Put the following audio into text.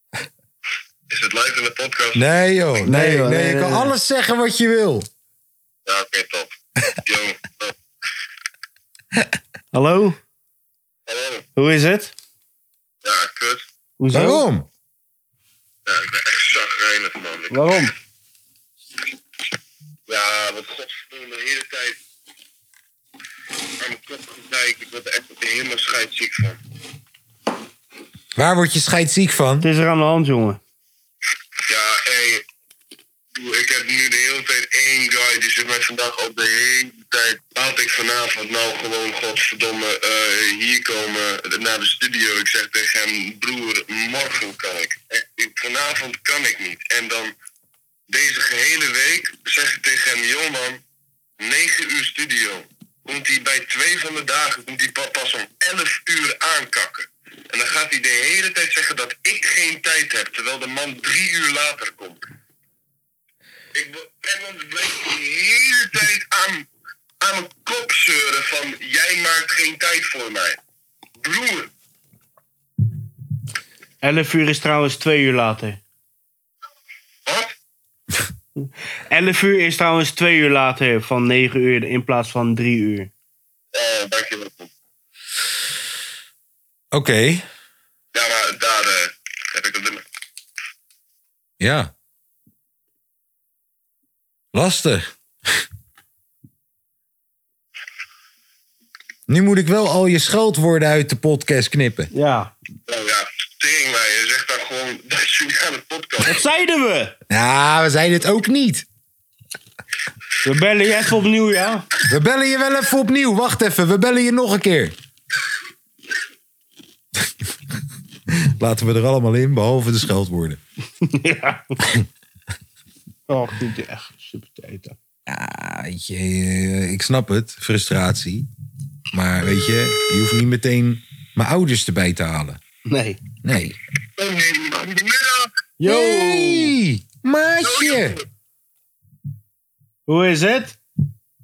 Is het live in de podcast? Nee, joh. Nee, nee, Nee, joh, nee, je nee, kan nee. alles zeggen wat je wil. Ja, oké, top. Yo, top. Hallo? hallo. Hoe is het? Ja, kut. Hoezo? Waarom? Ja, ik ben echt chagrijnig, man. Ik- Waarom? ja, wat godverdomme, de hele tijd aan mijn kop gekijkt. Ik word er echt helemaal scheidsziek van. Waar word je scheidziek van? Het is er aan de hand, jongen. Ja, hé. Doe, Ik heb nu de hele tijd één guy die zit mij vandaag op de hele tijd. Laat ik vanavond nou gewoon, godverdomme, eh, hier komen naar de studio. Ik zeg tegen hem, broer, morgen kan ik. Eh, ik- Vanavond kan ik niet. En dan deze gehele week zeg ik tegen hem, joh man, 9 uur studio. Komt hij bij twee van de dagen, komt hij pa- pas om 11 uur aankakken. En dan gaat hij de hele tijd zeggen dat ik geen tijd heb, terwijl de man drie uur later komt. Ik wo- en dan blijft hij de hele tijd aan, aan mijn kop zeuren van jij maakt geen tijd voor mij. Broer, 11 uur is trouwens 2 uur later. wat? 11 uur is trouwens 2 uur later van 9 uur in plaats van 3 uur. Eh, dankjewel. Oké. Ja, maar daar eh, heb ik het nummer. Ja. Lastig. Nu moet ik wel al je scheldwoorden uit de podcast knippen. Ja. Nou ja, tering wij, je zegt dan gewoon dat jullie aan de podcast. Dat zeiden we. Ja, we zijn het ook niet. We bellen je even opnieuw, ja? We bellen je wel even opnieuw. Wacht even, we bellen je nog een keer. Laten we er allemaal in, behalve de scheldwoorden. ja. Oh, ik vind het echt super tijd. Ja, weet je, eh, ik snap het, frustratie. Maar weet je, je hoeft niet meteen mijn ouders erbij te halen. Nee. Nee. Oh nee, man, goedemiddag. Yo! Hey, maatje, Hoe is het?